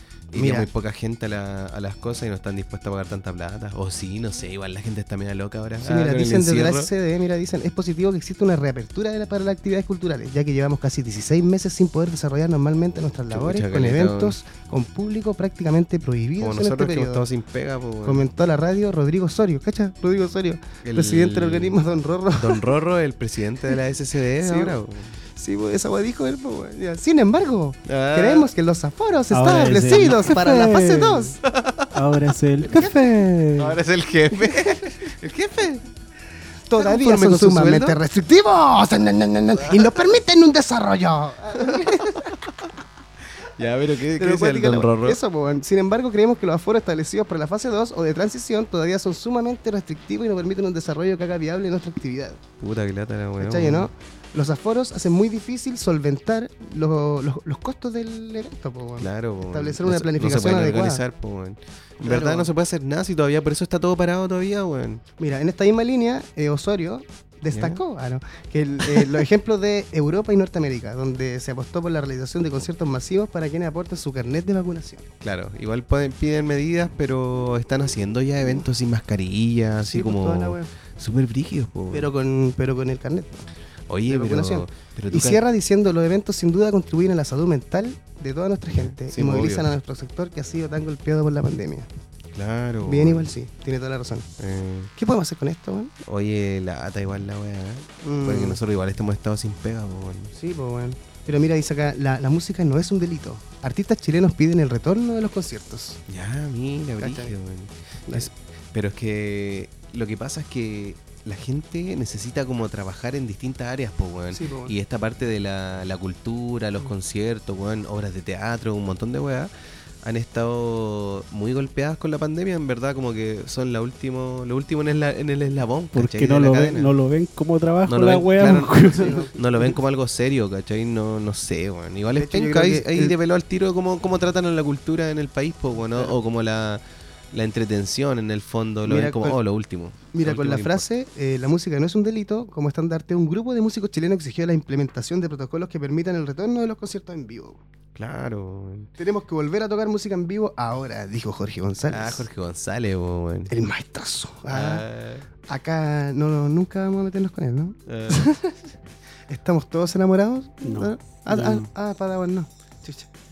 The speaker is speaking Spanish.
iría Mira. muy poca gente a, la- a las cosas y no están dispuestas a pagar tanta plata. O sí, no sé, igual la gente está media loca ahora. Sí, Ah, mira, con el dicen desde la encierro. SCDE, mira, dicen, es positivo que exista una reapertura de la- para las actividades culturales, ya que llevamos casi 16 meses sin poder desarrollar normalmente nuestras Chucha, labores con caleta, eventos con público prácticamente prohibidos Como en este nosotros que hemos periodo. estado sin pega, pues. bueno. Comentó a la radio Rodrigo Osorio, ¿cacha? Rodrigo Osorio, El- presidente del organismo Don Rorro. Don Rorro, el presidente de la SCD Sí, E ahora. bo. bo. Sí, pues, esa weá dijo él, pues, weón. Ya. Sin embargo, Ah. creemos que los aforos Ahora están es el establecidos para la fase jefe. 2. Ahora es el Jefe. Ahora es el jefe. el jefe. Todavía conforme son con su sumamente sueldo? restrictivos na, na, na, na, y no permiten un desarrollo. Ya, pero ¿qué, qué Pero dice el cuática Don la- Rorro? Eso, po, weón. Sin embargo, creemos que los aforos establecidos para la fase 2 o de transición todavía son sumamente restrictivos y no permiten un desarrollo que haga viable nuestra actividad. Puta que lata la weón. ¿Cachai, no? Los aforos hacen muy difícil solventar lo- los- los costos del evento, po, weón. Claro, po, Establecer no una se- planificación no se pueden adecuada. organizar, po, weón. En Claro, verdad weón. no se puede hacer nada si todavía, por eso está todo parado todavía, weón. Mira, en esta misma línea, eh, Osorio destacó ah, no, que el- eh, los ejemplos de Europa y Norteamérica, donde se apostó por la realización de conciertos masivos para quienes aporten su carnet de vacunación. Claro, igual pueden, piden medidas, pero están haciendo ya eventos sin mascarilla, así Sí, pues, toda la como wea. súper brígidos, po, weón. pero con, pero con el carnet. Oye, de pero, vacunación. pero tú Y ca- cierra diciendo, los eventos sin duda contribuyen a la salud mental de toda nuestra gente Sí, pues, y movilizan obvio. a nuestro sector que ha sido tan golpeado por la pandemia. Claro. Bien, weón. igual sí, tiene toda la razón. Eh, ¿Qué podemos hacer con esto, weón? oye, la ata igual la weá. ¿eh? Mm, Porque nosotros igual estamos estado sin pega, po, weón. Sí, pues, weón. Pero mira, dice acá, la, la música no es un delito. Artistas chilenos piden el retorno de los conciertos. Ya, mira, Cachai. brígido, weón. Es- pues. Pero es que lo que pasa es que la gente necesita como trabajar en distintas áreas, po, weón. Sí, po, weón. Y esta parte de la, la cultura, Mm. los conciertos, weón, obras de teatro, un montón de weas, han estado muy golpeadas con la pandemia, en verdad, como que son la último, lo último en el, en el eslabón, Porque ¿cachai? no de la lo, ven, cadena. no lo ven como trabajo No lo la ven, wea. claro, weón. sí, no, no lo ven como algo serio, ¿cachai? No, no sé, weón. Igual De es hecho, yo penca, creo ahí, que ahí el- develó al tiro cómo, cómo tratan a la cultura en el país, po, weón, ¿no? o como la, la entretención en el fondo, lo Mira, ven como, con- oh, lo último. Mira, lo con último la que frase, eh, la música no es un delito, como estandarte, un grupo de músicos chilenos exigió la implementación de protocolos que permitan el retorno de los conciertos en vivo. importa. Claro, weón. Tenemos que volver a tocar música en vivo ahora, dijo Jorge González. Ah, Jorge González, po, weón. El maestrazo. Ah, Ah, Acá no, no, nunca vamos a meternos con él, ¿no? ah. ¿Estamos todos enamorados? No. Ah, Yo ah, no. ah, Padawan, no. Chucha.